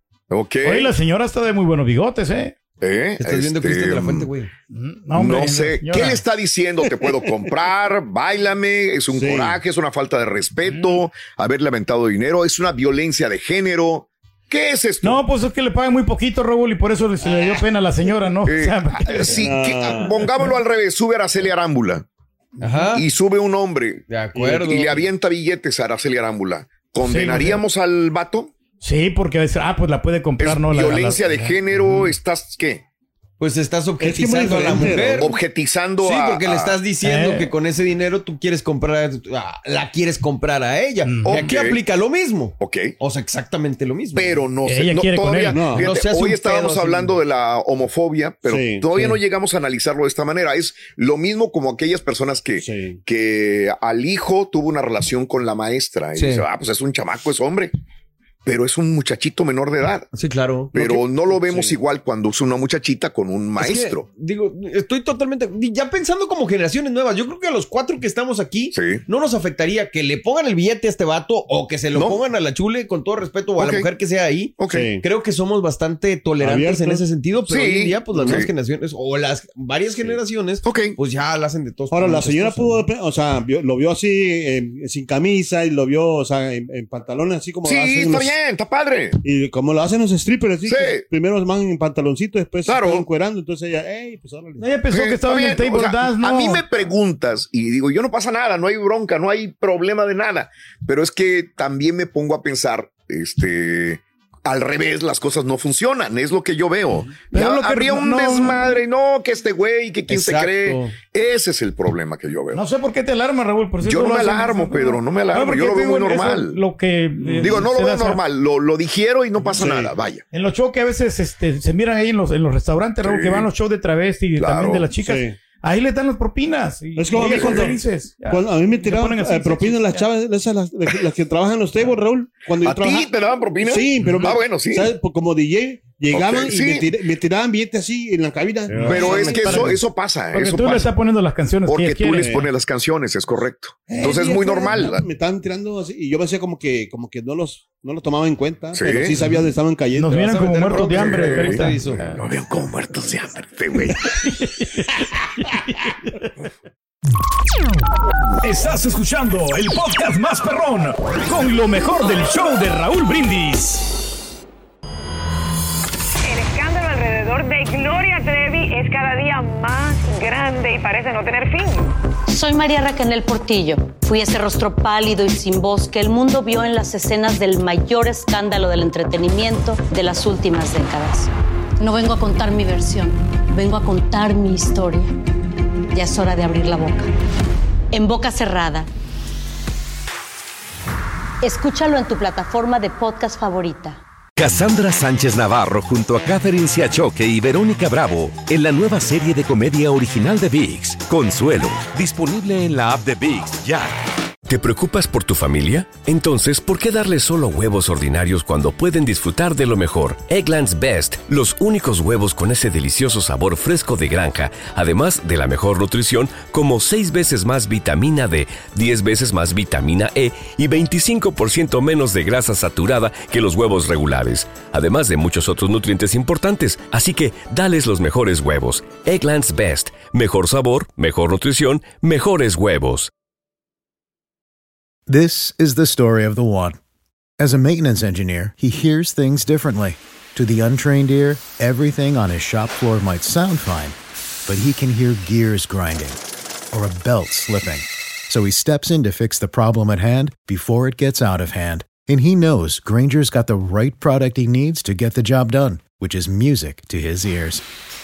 Ok. Ah. Oye, la señora está de muy buenos bigotes, ¿eh? Eh, Estás viendo este, Cristian de la Fuente, güey. No, hombre, no sé, señora. ¿qué le está diciendo? Te puedo comprar, bailame, es un coraje, es una falta de respeto, Mm. haber lamentado dinero, es una violencia de género. ¿Qué es esto? No, pues es que le pagan muy poquito, Raúl, y por eso se le dio pena a la señora, ¿no? O sea, porque- Eh, ah, Sí, que- pongámoslo al revés, sube Araceli Arámbula. Y sube un hombre. Ah. acuerdo. Y, y le avienta billetes a Araceli Arámbula. ¿Condenaríamos al vato? Sí, porque va a decir, ah, pues la puede comprar, ¿no? La- la- violencia la- de género, ¿estás qué? Pues estás Es que objetizando muy a la diferente, mujer. ¿no? Objetizando Sí, a- porque le a- estás diciendo Eh. que con ese dinero tú quieres comprar, a- la quieres comprar a ella. Mm. Y aquí Ok. aplica lo mismo. Ok. O sea, exactamente lo mismo. Pero no sé, no, todavía, No, fíjate, no seas hoy un estábamos pedo, hablando sí. de la homofobia, pero Sí, todavía sí. no llegamos a analizarlo de esta manera. Es lo mismo como aquellas personas que, que al hijo tuvo una relación con la maestra y Sí. dice, ah, pues es un chamaco, es hombre, pero es un muchachito menor de edad. Sí, claro. Pero que- no lo vemos igual cuando es una muchachita con un Es que, maestro. digo, estoy totalmente. Ya pensando como generaciones nuevas, yo creo que a los cuatro que estamos aquí, no nos afectaría que le pongan el billete a este vato o que se lo No. pongan a la chule, con todo respeto, o a Ok. la mujer que sea ahí. Ok. Sí. Creo que somos bastante tolerantes Abiertos. en ese sentido, pero Sí. hoy en día, pues las Sí. nuevas generaciones o las varias generaciones, pues ya la hacen de todos. Ahora, la muchas señora cosas. pudo, o sea, vio- lo vio así, eh, sin camisa, y lo vio, o sea, en, en pantalones, así como Sí, lo hacen está los- bien, está padre. Y como lo hacen los strippers, así, Sí. que primero van en pantaloncito, después Claro. se están encuerando, entonces ella, hey, pues órale. No, ella pensó Sí, que estaba está en el bien, table o sea, dance, ¿no? A mí me preguntas y digo, yo no pasa nada, no hay bronca, no hay problema de nada. Pero es que también me pongo a pensar, este, al revés, las cosas no funcionan, es lo que yo veo. Pero Ya lo que- habría un no. desmadre, no, que este güey, que quien Exacto. se cree. Ese es el problema que yo veo. No sé por qué te alarma, Raúl. Por cierto, Yo no lo me hacen- alarmo, Pedro, no me alarmo, porque yo lo te veo muy digo, eso normal. es Lo que, eh, digo, no se lo veo da- normal, lo, lo digiero y no pasa Sí. nada, vaya. En los shows que a veces este, se miran ahí en los, en los restaurantes, Raúl, Sí. que van los shows de travesti y Claro, también de las chicas. sí. Ahí les dan las propinas. y- Es como a y mí ellas son cuando, felices. Ya. cuando a mí me Se tiraban ponen así, eh, propinas las chavas, esas, las, las que trabajan en los tables, Raúl. Cuando yo ¿A ti trabajaba- te daban propina? Sí, pero Ah, bueno, sí. ¿sabes? Pues Como DJ, llegaban Ok, y me, sí. tir- me tiraban billetes así en la cabina. Pero es que eso, eso pasa, Porque eso tú le pasa. estás poniendo las canciones que Porque ellas tú quieren. les pones las canciones, es correcto. Eh, Entonces es muy normal. Me estaban tirando así y yo me hacía como que, como que no los, no los tomaba en cuenta. Sí. Pero sí sabía dónde estaban cayendo. Nos miran Vas a como meter muertos de propina. hambre. Sí. Carita. Lo veo como muertos de hambre, este güey. Estás escuchando el podcast más perrón con lo mejor del show de Raúl Brindis. El escándalo alrededor de Gloria Trevi es cada día más grande y parece no tener fin. Soy María Raquel Portillo. Fui ese rostro pálido y sin voz que el mundo vio en las escenas del mayor escándalo del entretenimiento de las últimas décadas. No vengo a contar mi versión, vengo a contar mi historia. Ya es hora de abrir la boca. En boca cerrada. Escúchalo en tu plataforma de podcast favorita. Cassandra Sánchez Navarro junto a Catherine Siachoque y Verónica Bravo en la nueva serie de comedia original de VIX, Consuelo, disponible en la app de VIX ya. ¿Te preocupas por tu familia? Entonces, ¿por qué darles solo huevos ordinarios cuando pueden disfrutar de lo mejor? Eggland's Best, los únicos huevos con ese delicioso sabor fresco de granja, además de la mejor nutrición, como 6 veces más vitamina D, 10 veces más vitamina E y 25% menos de grasa saturada que los huevos regulares, además de muchos otros nutrientes importantes. Así que, dales los mejores huevos. Eggland's Best, mejor sabor, mejor nutrición, mejores huevos. This is the story of the one. As a maintenance engineer, he hears things differently. To the untrained ear, everything on his shop floor might sound fine, but he can hear gears grinding or a belt slipping. So he steps in to fix the problem at hand before it gets out of hand. And he knows Granger's got the right product he needs to get the job done, which is music to his ears.